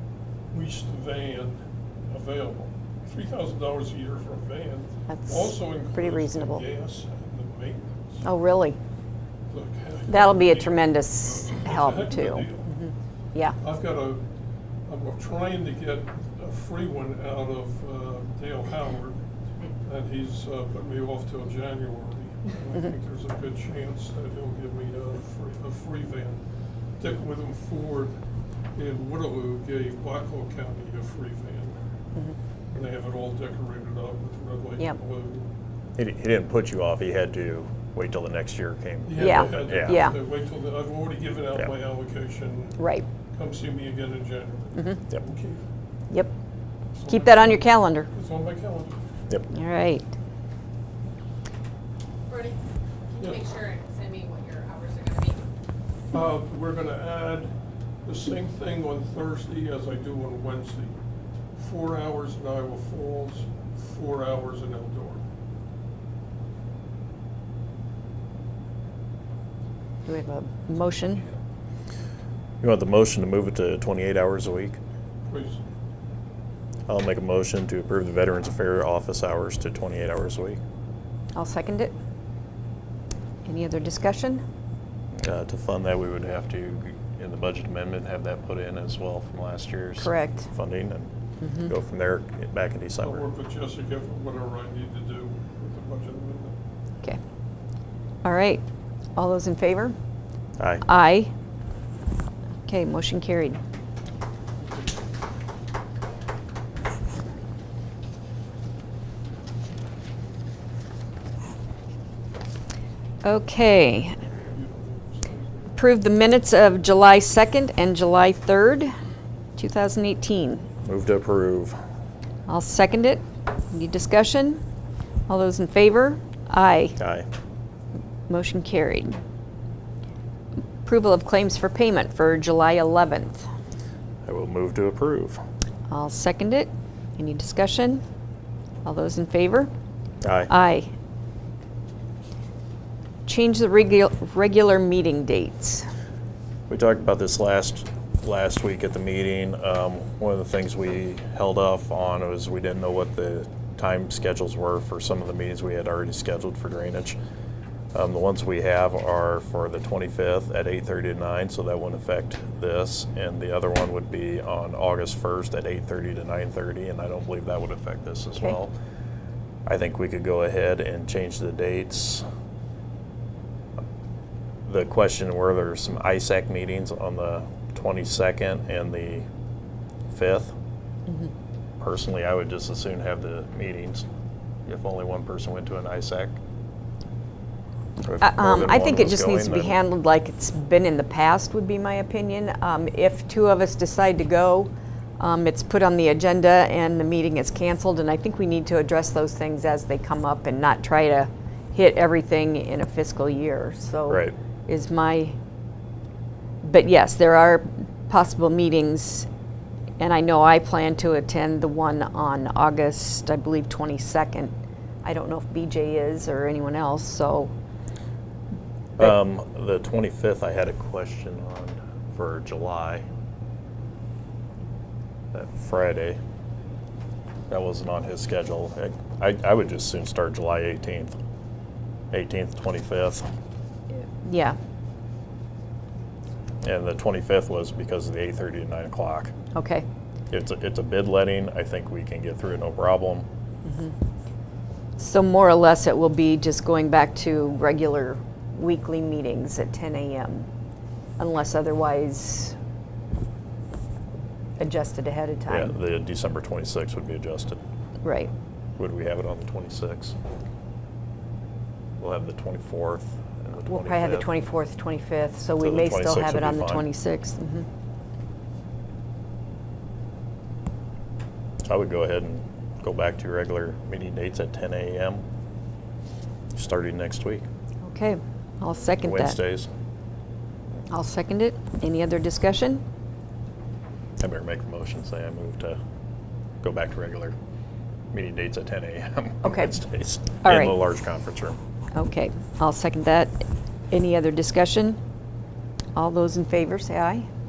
leased van available. Three thousand dollars a year for a van That's also pretty includes. reasonable. The gas and the maintenance. Oh, really? Look, heck of That'll be a deal. tremendous It's a heck help of a too. deal. Yeah. I've got a, I'm trying to get a free one out of uh, Dale Howard, and he's uh, put me off till January. And I think there's a good chance that he'll give me a free, a free van. Dick Witham Ford in Waterloo gave Blackhawk County a free van. Mm-hmm. And they have it all decorated up with red, white, Yep. and blue. He, di- he didn't put you off. He had to wait till the next year came. Yeah. they had to- Yeah. Yeah. they Wait till, the- I've already given out Yeah. my allocation. Right. Come see me again in January. Yep. Okay. Yep. Mm-hmm. Keep that on your calendar. It's on my calendar. Yep. All right. Brody, can you Yeah. make sure and send me what your hours are gonna be? Uh, we're gonna add the same thing on Thursday as I do on Wednesday. Four hours in Iowa Falls, four hours in Eldora. Do we have a motion? You want the motion to move it to 28 hours a week? Please, I'll make a motion to approve the Veterans Affairs office hours to 28 hours a week I'll second it. Any other discussion? uh, to fund that. We would have to, in the budget amendment, have that put in as well from last year's Correct. Mm-hmm. funding and go from there get back in I'll December. work with Jessica for whatever I need to do with the budget amendment. Okay. All right. All those in favor? Aye. Aye. Okay, motion carried. Okay. Approve the minutes of July 2nd and July 3rd, 2018. Move to approve. I'll second it. Any discussion? All those in favor? Aye. Aye. Motion carried. Approval of claims for payment for July 11th. I will move to approve. I'll second it. Any discussion? All those in favor? Aye. Aye. Change the regu- regular meeting dates. We talked about this last, last week at the meeting. Um, One of the things we held off on was we didn't know what the time schedules were for some of the meetings we had already scheduled for drainage. Um, The ones we have are for the 25th at 8:30 to 9, so that wouldn't affect this. And the other one would be on August 1st at 8:30 to 9:30, and I don't believe that would affect this as Okay. well. I think we could go ahead and change the dates the question were there's some ISAC meetings on the 22nd and the 5th. Mm-hmm. Personally, I would just as soon have the meetings if only one person went to an ISAC. Or if Uh, more um, than I one think it was just needs to going, be then- handled like it's been in the past, would be my opinion. Um, If two of us decide to go, um, it's put on the agenda and the meeting is canceled, and I think we need to address those things as they come up and not try to hit everything in a fiscal year, so. Right. Is my, but yes, there are possible meetings, and I know I plan to attend the one on August, I believe, 22nd. I don't know if BJ is or anyone else, so. Um, the 25th, I had a question on for July. That Friday. That wasn't on his schedule. I, I- I would just soon start July 18th. 18th, 25th. Yeah, And the 25th was because of the 8:30 to 9 o'clock. okay. It's, a- it's a bid letting. I think we can get through it no problem. So more or less, it will be just going back to regular weekly meetings at 10 a.m. unless otherwise adjusted ahead of Yeah, time. the December 26th would be adjusted. Right, Would we have it on the 26th? We'll have the 24th and the 25th. we'll probably have the 24th, 25th, so we So the may still 26th have would it be on the fine. 26th. Mhm. I would go ahead and go back to your regular meeting dates at 10 a.m. starting next week, Mm-hmm. Okay, I'll second that. Wednesdays. I'll second it. Any other discussion? I better make a motion, say I move to go back to regular meeting dates at 10 a.m. on Okay. Wednesdays. All In right. the large conference room. Okay, I'll second that. Any other discussion? All those in favor, say aye.